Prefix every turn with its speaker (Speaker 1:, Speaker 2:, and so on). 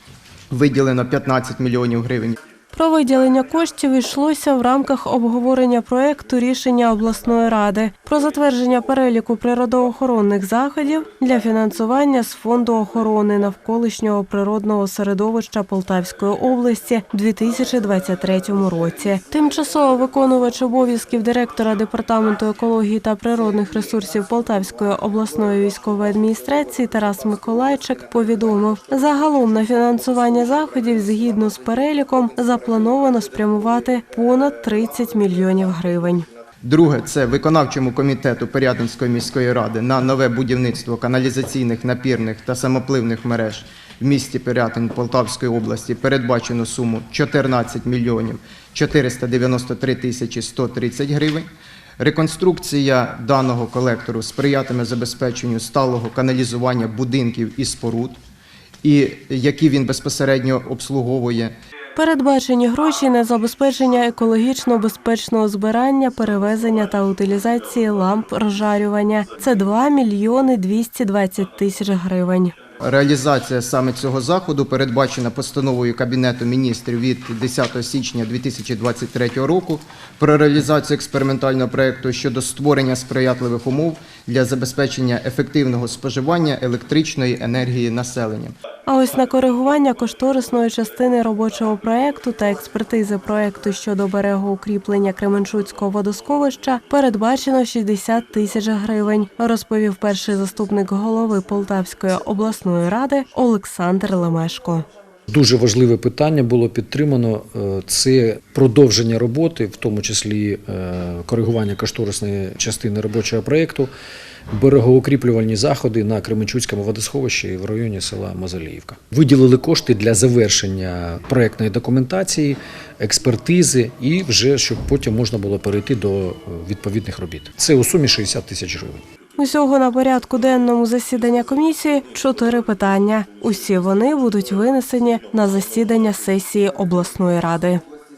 Speaker 1: виділено 15 мільйонів гривень.
Speaker 2: Про виділення коштів йшлося в рамках обговорення проекту рішення обласної ради про затвердження переліку природоохоронних заходів для фінансування з фонду охорони навколишнього природного середовища Полтавської області у 2023 році. Тимчасово виконувач обов'язків директора департаменту екології та природних ресурсів Полтавської обласної військової адміністрації Тарас Миколайчик повідомив, загалом на фінансування заходів згідно з переліком заплановано спрямувати понад 30 мільйонів гривень.
Speaker 1: Друге це виконавчому комітету Порядинської міської ради на нове будівництво каналізаційних напірних та самопливних мереж в місті Пирятин Полтавської області передбачено суму 14 мільйонів 493 тисячі 130 гривень. Реконструкція даного колектору сприятиме забезпеченню сталого каналізування будинків і споруд, які він безпосередньо обслуговує.
Speaker 2: Передбачені гроші на забезпечення екологічно безпечного збирання, перевезення та утилізації ламп розжарювання. Це 2 мільйони 220 тисяч гривень.
Speaker 1: Реалізація саме цього заходу передбачена постановою Кабінету міністрів від 10 січня 2023 року про реалізацію експериментального проекту щодо створення сприятливих умов для забезпечення ефективного споживання електричної енергії населенням.
Speaker 2: А ось на коригування кошторисної частини робочого проекту та експертизи проекту щодо берегоукріплення Кременчуцького водосховища передбачено 60 тисяч гривень, розповів перший заступник голови Полтавської обласної ради Олександр Лемешко.
Speaker 3: Дуже важливе питання було підтримано. е, Це продовження роботи, в тому числі е, коригування кошторисної частини робочого проєкту, берегоукріплювальні заходи на Кременчуцькому водосховищі в районі села Мазаліївка. Виділили кошти для завершення проєктної документації, експертизи і вже щоб потім можна було перейти до е, відповідних робіт. Це у сумі 60 тисяч гривень.
Speaker 2: Усього на порядку денному засідання комісії чотири питання. Усі вони будуть винесені на засідання сесії обласної ради.